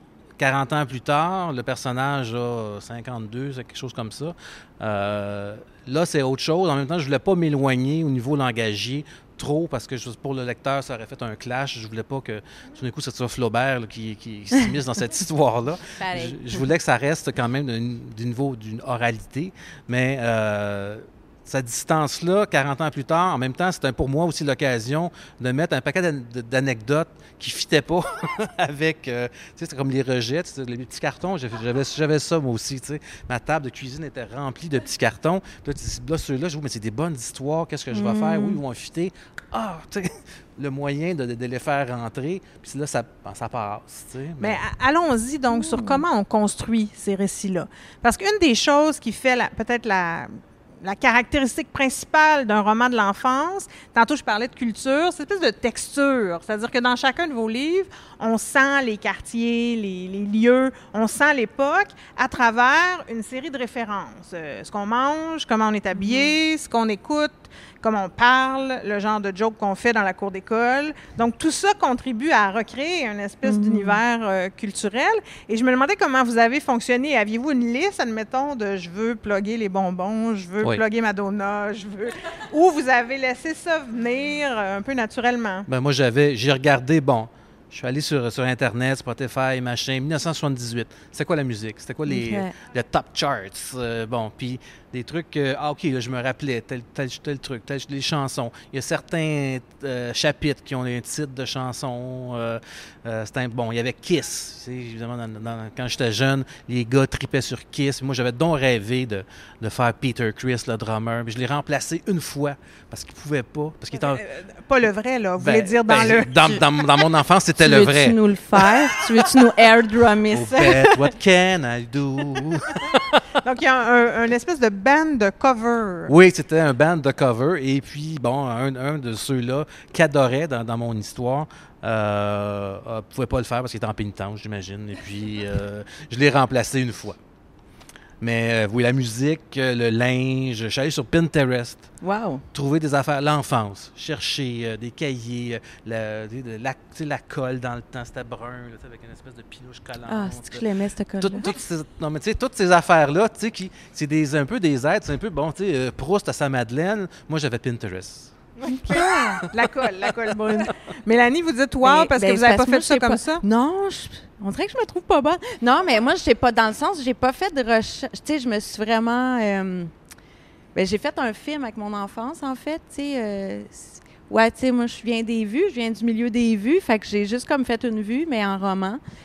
40 ans plus tard, le personnage a 52, c'est quelque chose comme ça. Là, c'est autre chose. En même temps, je voulais pas m'éloigner au niveau langagier trop parce que pour le lecteur, ça aurait fait un clash. Je voulais pas que tout d'un coup, ce soit Flaubert là, qui, qui s'immisce dans cette histoire-là. Je, je, voulais que ça reste quand même du niveau d'une oralité, mais euh, cette distance-là, 40 ans plus tard, en même temps, c'était pour moi aussi l'occasion de mettre un paquet d'anecdotes qui ne fitaient pas avec, euh, tu sais, c'est comme les rejets, les petits cartons. J'avais ça moi aussi, tu sais. Ma table de cuisine était remplie de petits cartons. Puis là, là ceux-là, je vous mais c'est des bonnes histoires, qu'est-ce que je vais faire? Oui, ils vont fitter. Ah, tu sais, le moyen de, de, les faire rentrer. Puis là, ça, ça passe. Tu sais, mais... allons-y donc sur comment on construit ces récits-là. Parce qu'une des choses qui fait peut-être la la caractéristique principale d'un roman de l'enfance, tantôt je parlais de culture, c'est une espèce de texture. C'est-à-dire que dans chacun de vos livres, on sent les quartiers, les, lieux, on sent l'époque à travers une série de références. Euh, ce qu'on mange, comment on est habillé, ce qu'on écoute, comment on parle, le genre de joke qu'on fait dans la cour d'école. Donc, tout ça contribue à recréer une espèce mhm. d'univers euh, culturel. Et je me demandais comment vous avez fonctionné. Aviez-vous une liste, admettons, de je veux plugger les bonbons, je veux plugger Madonna, je veux. Ou vous avez laissé ça venir euh, un peu naturellement? Ben moi, j'avais, j'ai regardé, bon, je suis allé sur, sur Internet, Spotify, machin, 1978. C'était quoi la musique? C'était quoi les, les, top charts? Euh, bon, puis des trucs. ah, OK, là, je me rappelais tel, tel, tel truc, tel, les chansons. Il y a certains euh, chapitres qui ont un titre de chanson. Euh, euh bon, il y avait Kiss. Évidemment, quand j'étais jeune, les gars tripaient sur Kiss. Moi, j'avais donc rêvé de, de, faire Peter Chris, le drummer. Mais je l'ai remplacé une fois parce qu'il pouvait pas. Parce qu'il était pas le vrai, là. Vous voulez ben, dire dans ben, le. Dans, dans, dans, mon enfance, c'était le vrai. Tu veux-tu nous le faire? tu veux-tu nous air drummer ça? what can I do? Donc, il y a un, un espèce de band de cover. Oui, c'était un band de cover. Et puis, bon, un, de ceux-là qu'adorait dans, dans mon histoire ne euh, euh, pouvait pas le faire parce qu'il était en pénitence, j'imagine. Et puis, euh, je l'ai remplacé une fois. Mais euh, oui, la musique, euh, le linge. Je suis allé sur Pinterest. Wow. Trouver des affaires. L'enfance. Chercher euh, des cahiers, la, la, la, colle dans le temps, c'était brun, avec une espèce de pinouche collante. Ah, c'est que je l'aimais, cette colle Non, mais tu sais, toutes ces affaires-là, tu sais, qui, c'est des, un peu des aides. C'est un peu, bon, tu sais, Proust à sa Madeleine. Moi, j'avais Pinterest. La colle, la colle brune. Mélanie, vous dites wow parce que ben, vous n'avez pas fait ça comme ça? Non, on dirait que je me trouve pas bonne. Non, mais moi, je sais pas dans le sens, j'ai pas fait de recherche. Tu sais, je me suis vraiment. Euh, ben, j'ai fait un film avec mon enfance, en fait. Tu sais, euh, ouais, tu sais, moi, je viens des vues, je viens du milieu des vues, fait que j'ai juste comme fait une vue, mais en roman.